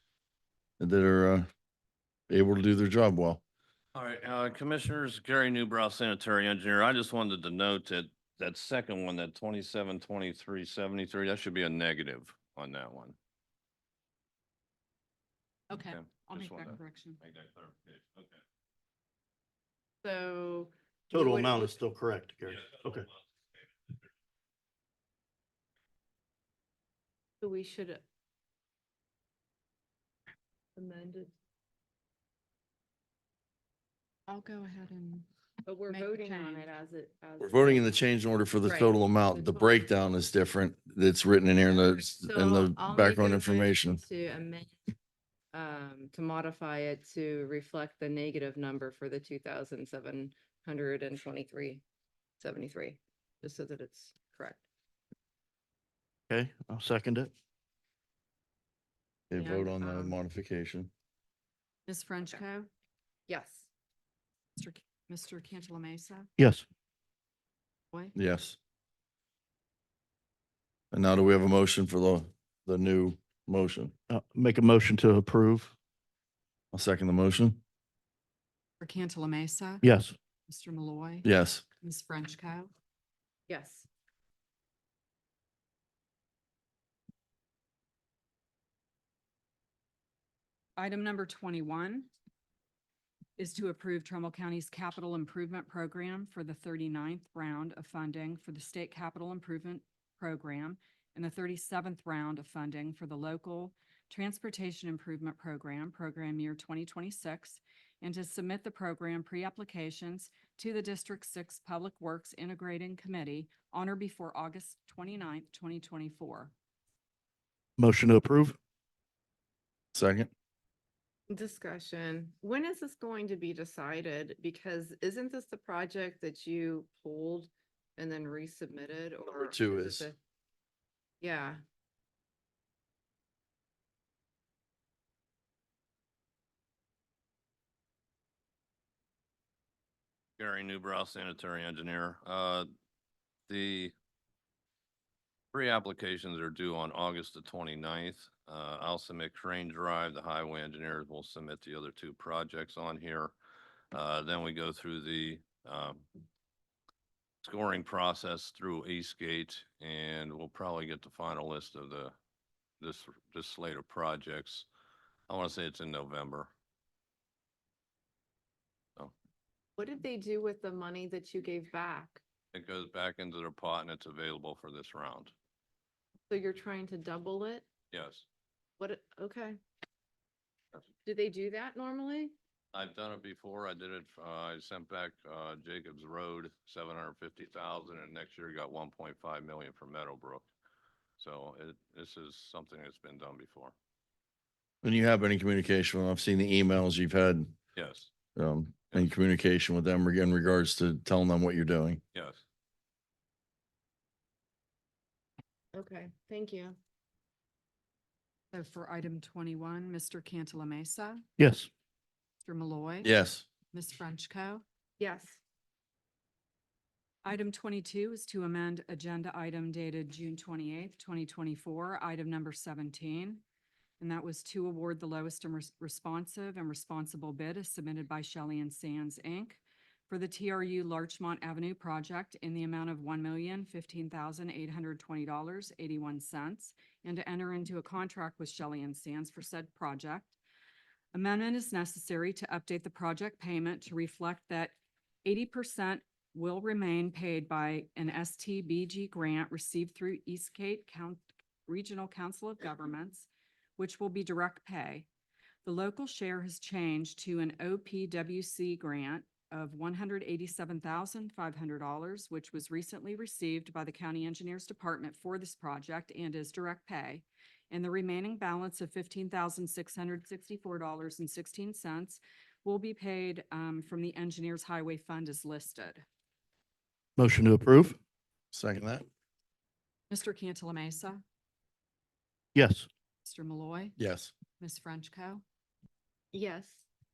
that are uh, able to do their job well. All right, uh, Commissioners, Gary Newbrow, sanitary engineer. I just wanted to note that that second one, that twenty-seven, twenty-three, seventy-three, that should be a negative on that one. Okay, Okay, I'll just make that wanna correction. Make that clarification, okay. So. we Total would- amount is still correct, Gary. Okay. so We should. Amended. I'll go ahead and. But we're Make the voting on change. it as it. as We're it voting in the is. change order for the Right. total amount. The breakdown is different. That's written in here in So the, in the I'll make background a motion information. To amend, um, to modify it to reflect the negative number for the two thousand seven hundred and twenty-three, seventy-three, just so that it's correct. Okay, I'll second it. They Yeah, vote on the um, modification. Ms. Frenchco, Yes. Mr. C- Mr. Cantala Mesa, Yes. Boy, Yes. And now do we have a motion for the, the new motion? Uh, make a motion to approve. I'll second the motion. for Cantala Mesa. Yes. Mr. Malloy. Yes. Ms. Frenchco. Yes. Item number twenty-one is to approve Trumbull County's capital improvement program for the 39th round of funding for the state capital improvement program and the thirty-seventh round of funding for the local transportation improvement program, program year twenty twenty-six, and to submit the program pre-applications to the District Six Public Works Integrating Committee on or before August 29th, twenty-four. Motion to approve. Second? Discussion. When is this going to be decided? Because isn't this the project that you pulled and then resubmitted or? two it is. the- Yeah. Gary Newbrow, sanitary engineer. Uh, the three applications are due on August the 29th. Uh, I'll submit Crane Drive, the highway engineers will submit the other two projects on here. Uh, then we go through the, um, scoring process through Eastgate and we'll probably get the final list of the, this, this slate of projects. I want to say it's in November. What did they do with the money that you gave back? It goes back into their pot and it's available for this round. So you're trying to double it? Yes, What, it- okay. Yes. Do they do that normally? I've done it before. I did it, uh, I sent back, uh, Jacobs Road, seven hundred fifty thousand, and next year got one point five million for Meadowbrook. So it, this is something that's been done before. And you have been in communication. I've seen the emails you've had, Yes, um, in communication with them in regards to telling them what you're doing. yes. Okay, thank you. So for item twenty-one, Mr. Cantala Mesa. Yes. Mr. Malloy. Yes. Ms. Frenchco. Yes. Item twenty-two is to amend agenda item dated June twenty-eighth, twenty twenty-four, item number seventeen. And that was to award the lowest and res- responsive and responsible bid as submitted by Shelley and Sands, Inc. for the TRU Larchmont Avenue project in the amount of one million fifteen thousand eight hundred twenty dollars eighty-one cents and to enter into a contract with Shelley and Sands for said project. Amendment is necessary to update the project payment to reflect that eighty percent will remain paid by an STBG grant received through East Cape County Regional Council of Governments, which will be direct pay. The local share has changed to an OPWC grant of one hundred eighty-seven thousand five hundred dollars, which was recently received by the County Engineers Department for this project and is direct pay. And the remaining balance of fifteen thousand six hundred sixty-four dollars and sixteen cents will be paid um, from the Engineers Highway Fund as listed. Motion to approve. Second that? Mr. Cantala Mesa, Yes. Mr. Malloy, Yes. Ms. Frenchco. Yes.